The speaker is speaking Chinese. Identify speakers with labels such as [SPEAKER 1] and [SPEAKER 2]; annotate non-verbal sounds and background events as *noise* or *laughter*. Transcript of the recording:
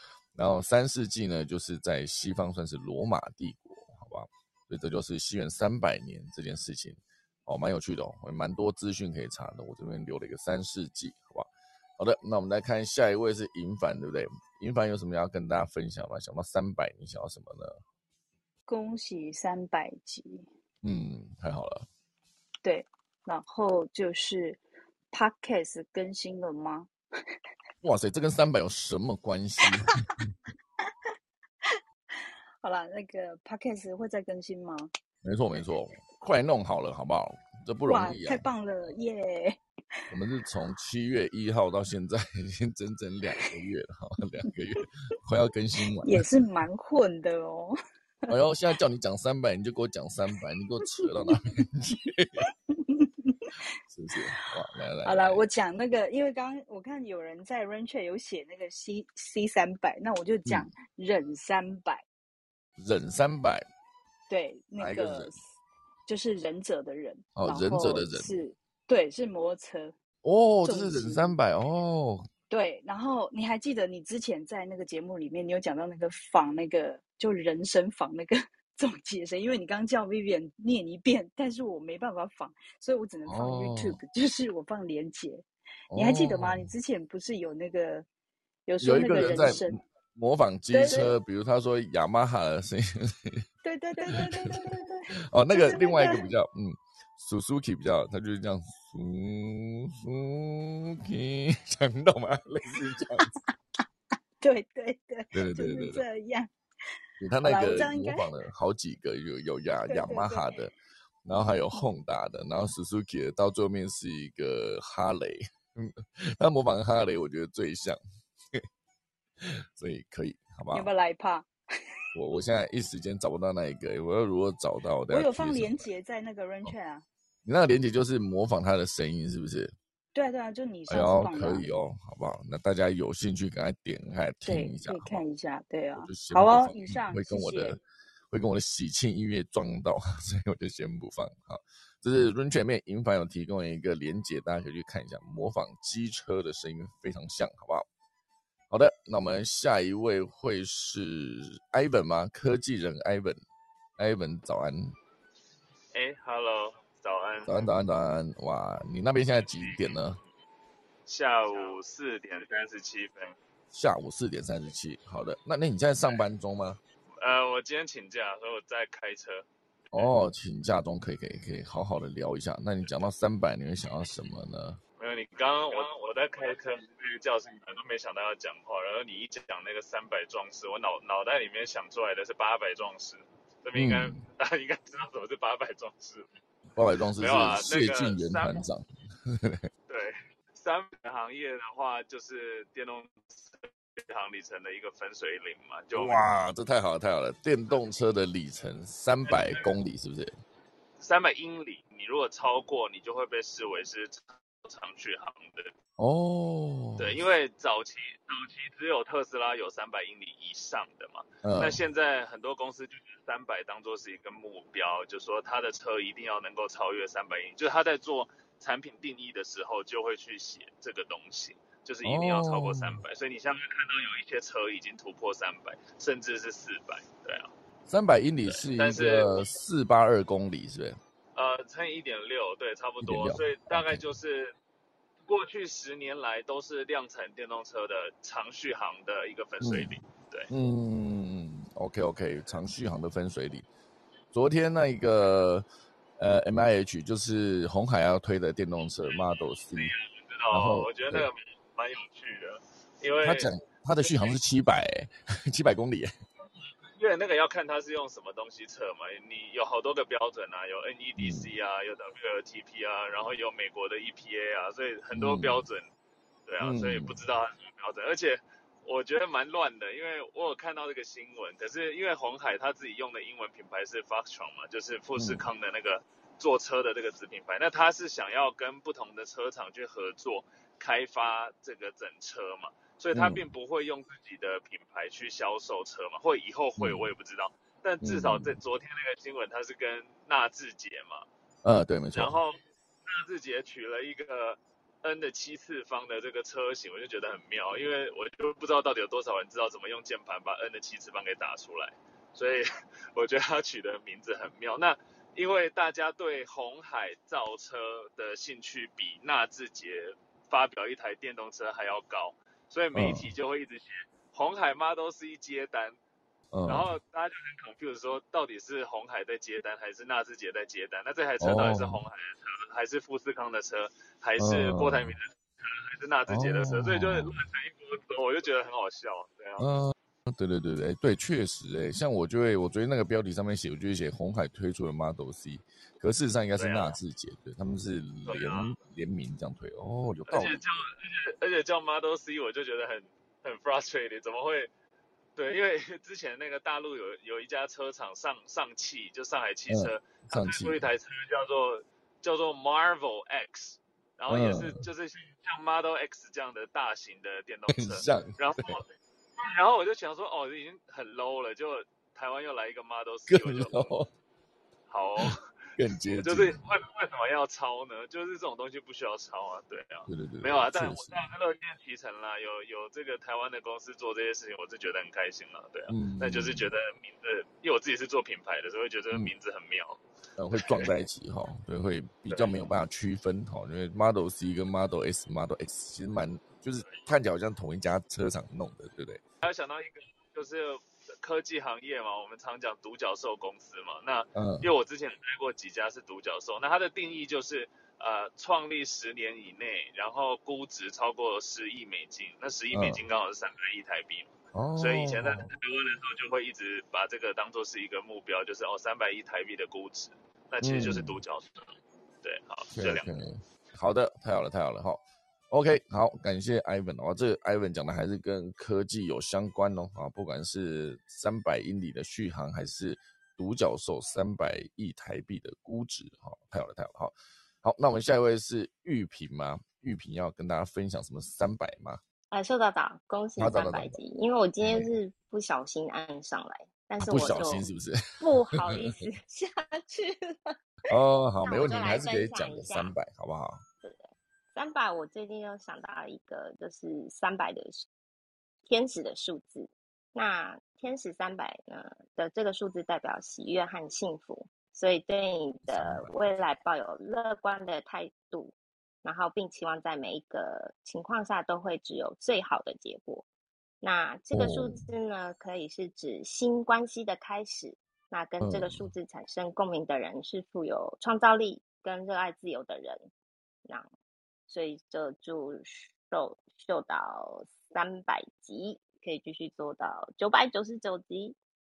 [SPEAKER 1] 然后三世纪呢，就是在西方算是罗马帝国。好吧所以这就是西元三百年这件事情，哦，蛮有趣的哦，蛮多资讯可以查的。我这边留了一个三世纪，好吧？好的，那我们来看下一位是银凡，对不对？银凡有什么要跟大家分享吗？想到三百，你想要什么呢？
[SPEAKER 2] 恭喜三百集，
[SPEAKER 1] 嗯，太好了。
[SPEAKER 2] 对，然后就是 podcast 更新了吗？*laughs*
[SPEAKER 1] 哇塞，这跟三百有什么关系？*laughs*
[SPEAKER 2] 好了，那个 podcast 会再更新吗？
[SPEAKER 1] 没错没错，快弄好了好不好？这不容易
[SPEAKER 2] 啊！太棒了耶！
[SPEAKER 1] 我们是从七月一号到现在，已经整整两个月了，哈，两个月快要更新完，
[SPEAKER 2] 也是蛮混的哦。
[SPEAKER 1] 哎呦，现在叫你讲三百，你就给我讲三百，你给我扯到哪边去？*laughs* 是不是？哇，来来，
[SPEAKER 2] 好了，我讲那个，因为刚刚我看有人在 Rancher 有写那个 C C 三百，那我就讲忍三百。
[SPEAKER 1] 忍三百，
[SPEAKER 2] 对，那个就是忍者的忍
[SPEAKER 1] 哦，忍者的忍。
[SPEAKER 2] 是，对，是摩托车
[SPEAKER 1] 哦，这是忍三百哦，
[SPEAKER 2] 对，然后你还记得你之前在那个节目里面，你有讲到那个仿那个就人声仿那个总结声，因为你刚叫 Vivian 念一遍，但是我没办法仿，所以我只能放 YouTube，就是我放连接，你还记得吗？你之前不是有那个有说那个人声。
[SPEAKER 1] 模仿机车，比如他说雅马哈的声音，*laughs*
[SPEAKER 2] 对对对对对对对对。
[SPEAKER 1] 哦，那个另外一个比较，嗯，Suzuki 比较，他就是这样，Suzuki，*laughs* 想懂吗？类似这样子。*laughs*
[SPEAKER 2] 对对
[SPEAKER 1] 对对对对对，
[SPEAKER 2] 这样。
[SPEAKER 1] 他那个模仿了好几个，有 *laughs* 有雅雅马哈的，然后还有 Honda 的，然后 Suzuki 的，到最后面是一个哈雷，*laughs* 他模仿哈雷，我觉得最像。*laughs* 所以可以，好不好？
[SPEAKER 2] 有没有来一趴？
[SPEAKER 1] 我我现在一时间找不到那一个，我要如何找到？
[SPEAKER 2] 我有放连接在那个 r a n c h 啊。
[SPEAKER 1] 你那个连接就是模仿他的声音，是不是？
[SPEAKER 2] 对啊对啊，就你
[SPEAKER 1] 哎呦，可以哦，好不好？那大家有兴趣赶快点开听一下，
[SPEAKER 2] 可以看一下，对啊。
[SPEAKER 1] 好
[SPEAKER 2] 哦，以上
[SPEAKER 1] 会跟我的会跟我的喜庆音乐撞到，所以我就先不放。好，这是 r a n c h 面银凡有提供一个连接，大家可以去看一下，模仿机车的声音非常像，好不好？好的，那我们下一位会是 Ivan 吗？科技人 Ivan，Ivan 早安。
[SPEAKER 3] 哎，Hello，早安。
[SPEAKER 1] 早安，早安，早安。哇，你那边现在几点呢？
[SPEAKER 3] 下午四点三十七分。
[SPEAKER 1] 下午四点三十七。好的，那那你现在上班中吗？
[SPEAKER 3] 呃，我今天请假，所以我在开车。
[SPEAKER 1] 哦，请假中可以，可以，可以好好的聊一下。那你讲到三百，你会想到什么呢？
[SPEAKER 3] 没有，你刚刚我我在开车那个教室里面都没想到要讲话，然后你一讲那个三百壮士，我脑脑袋里面想出来的是八百壮士。这边应该、
[SPEAKER 1] 嗯
[SPEAKER 3] 大家应该知道什么是八百壮士。
[SPEAKER 1] 八百壮士是谢
[SPEAKER 3] 那个
[SPEAKER 1] 晋元
[SPEAKER 3] 三
[SPEAKER 1] 团长。*laughs*
[SPEAKER 3] 对，三百行业的话，就是电动车续航里程的一个分水岭嘛，就
[SPEAKER 1] 哇，这太好了，太好了！电动车的里程三百公里，是不是？
[SPEAKER 3] 三百英里，你如果超过，你就会被视为是长续航的。
[SPEAKER 1] 哦，
[SPEAKER 3] 对，因为早期早期只有特斯拉有三百英里以上的嘛，
[SPEAKER 1] 嗯。
[SPEAKER 3] 那现在很多公司就是三百当做是一个目标，就说他的车一定要能够超越三百英里，就是他在做产品定义的时候就会去写这个东西，就是一定要超过
[SPEAKER 1] 哦。
[SPEAKER 3] 三百、所以你现在看到有一些车已经突破三百，甚至是四百，对啊，
[SPEAKER 1] 三百英里是一个四八二公里，是不是？
[SPEAKER 3] 呃，乘以一点六，对，差不多，所以大概就是过去十年来都是量产电动车的长续航的一个分水岭，对。
[SPEAKER 1] 嗯，OK OK，长续航的分水岭。昨天那一个呃 M I H 就是红海要推的电动车 Model C，
[SPEAKER 3] 知
[SPEAKER 1] 然后，
[SPEAKER 3] 我觉得那个蛮有趣的，因为
[SPEAKER 1] 他讲他的续航是七百，七百公里。
[SPEAKER 3] 因为那个要看它是用什么东西测嘛，你有好多个标准啊，有 NEDC 啊，有 WLTP 啊，然后有美国的 EPA 啊，所以很多标准，对啊，
[SPEAKER 1] 嗯。
[SPEAKER 3] 所以不知道它什么标准，而且我觉得蛮乱的，因为我有看到这个新闻，可是因为红海他自己用的英文品牌是 Foxtron 嘛，就是富士康的那个做车的这个子品牌，那他是想要跟不同的车厂去合作开发这个整车嘛。所以他
[SPEAKER 1] 嗯
[SPEAKER 3] 并不会用自己的品牌去销售车嘛，或以后会
[SPEAKER 1] 嗯
[SPEAKER 3] 我也不知道。但至少在昨天那个新闻，他是跟纳智捷嘛，
[SPEAKER 1] 呃，对，没错。
[SPEAKER 3] 然后纳智捷取了一个 n 的七次方的这个车型，我就觉得很妙，因为我就不知道到底有多少人知道怎么用键盘把 n 的七次方给打出来，所以 *laughs* 我觉得他取的名字很妙。那因为大家对红海造车的兴趣比纳智捷发表一台电动车还要高，所以媒体就会一直写红海 Model C 接单，
[SPEAKER 1] 嗯，
[SPEAKER 3] 然后大家就很 confused 说，到底是红海在接单，还是纳智捷在接单？那这台车到底是红海的车，还是富士康的车，还是郭台铭的车，还是纳智捷的车？
[SPEAKER 1] 哦
[SPEAKER 3] 所以就是乱成一锅粥，我就觉得很好笑，对啊。
[SPEAKER 1] 嗯，对对对对对，确实哎，像我就会，我昨天那个标题上面写，我就会写红海推出了 Model C，可事实上应该是纳智捷，对，他们是联
[SPEAKER 3] 啊。
[SPEAKER 1] 联名这样推，哦，有道理
[SPEAKER 3] 而且，叫而且而且叫 Model C，我就觉得很很 frustrated，怎么会？对，因为 *laughs* 之前那个大陆有有一家车厂上上汽，就上海汽车，
[SPEAKER 1] 嗯上汽
[SPEAKER 3] 推出一台车叫做叫做 Marvel X，然后也是、
[SPEAKER 1] 嗯。
[SPEAKER 3] 就是像 Model X 这样的大型的电动车，
[SPEAKER 1] 很像，
[SPEAKER 3] 然后然后我就想说，哦，已经很 low 了，就台湾又来一个 Model C，我
[SPEAKER 1] 更
[SPEAKER 3] 就
[SPEAKER 1] low，
[SPEAKER 3] 好、哦，*laughs*
[SPEAKER 1] 更接近，
[SPEAKER 3] 就是为为什么要抄呢？就是这种东西不需要抄啊，对啊。
[SPEAKER 1] 对对对，
[SPEAKER 3] 没有啊，但我当然乐见其成啦，有有这个台湾的公司做这些事情，我是觉得很开心了，对啊。
[SPEAKER 1] 嗯，
[SPEAKER 3] 就是觉得名字，因为我自己是做品牌的，所以会觉得这个名字很妙。
[SPEAKER 1] 呃，会撞在一起哈，对，会比较没有办法区分哈，因为 Model C 跟 Model S、Model X 其实蛮就是看起来好像同一家车厂弄的，对不对？
[SPEAKER 3] 还有想到一个，就是科技行业嘛，我们常讲独角兽公司嘛。那
[SPEAKER 1] 嗯
[SPEAKER 3] 因为我之前待过几家是独角兽，那它的定义就是呃，创立十年以内，然后估值超过十亿美金，那十亿美金刚好是三百亿台币嘛。
[SPEAKER 1] 哦，
[SPEAKER 3] 所以以前在台湾的时候，就会一直把这个当做是一个目标，就是哦，三百亿台币的估值，那其实就是独角兽。对，好，这两个。
[SPEAKER 1] 好的，太好了，太好了，哈。OK，好，感谢 Ivan 哦，这个 Ivan 讲的还是跟科技有相关哦，啊，不管是三百英里的续航，还是独角兽三百亿台币的估值，哈、太好了，太好了，哈。好，那我们下一位是玉萍吗？玉萍要跟大家分享什么三百吗？
[SPEAKER 4] 哎，秀导导，恭喜三百集！因为我今天是不小心按上来，但是我
[SPEAKER 1] 不小心是不是？
[SPEAKER 4] 不好意思 *laughs* 下去了。
[SPEAKER 1] 哦，好，没问题，你还是可以讲个三百，好不好？
[SPEAKER 4] 三百，我最近又想到一个，就是三百的天使的数字。那天使三百呢的这个数字代表喜悦和幸福，所以对你的未来抱有乐观的态度，然后并期望在每一个情况下都会只有最好的结果。那这个数
[SPEAKER 1] 哦
[SPEAKER 4] 字呢，可以是指新关系的开始。那跟这个
[SPEAKER 1] 嗯
[SPEAKER 4] 数字产生共鸣的人是富有创造力跟热爱自由的人。那所以就祝秀秀到三百集，可以继续做到九百九十九集。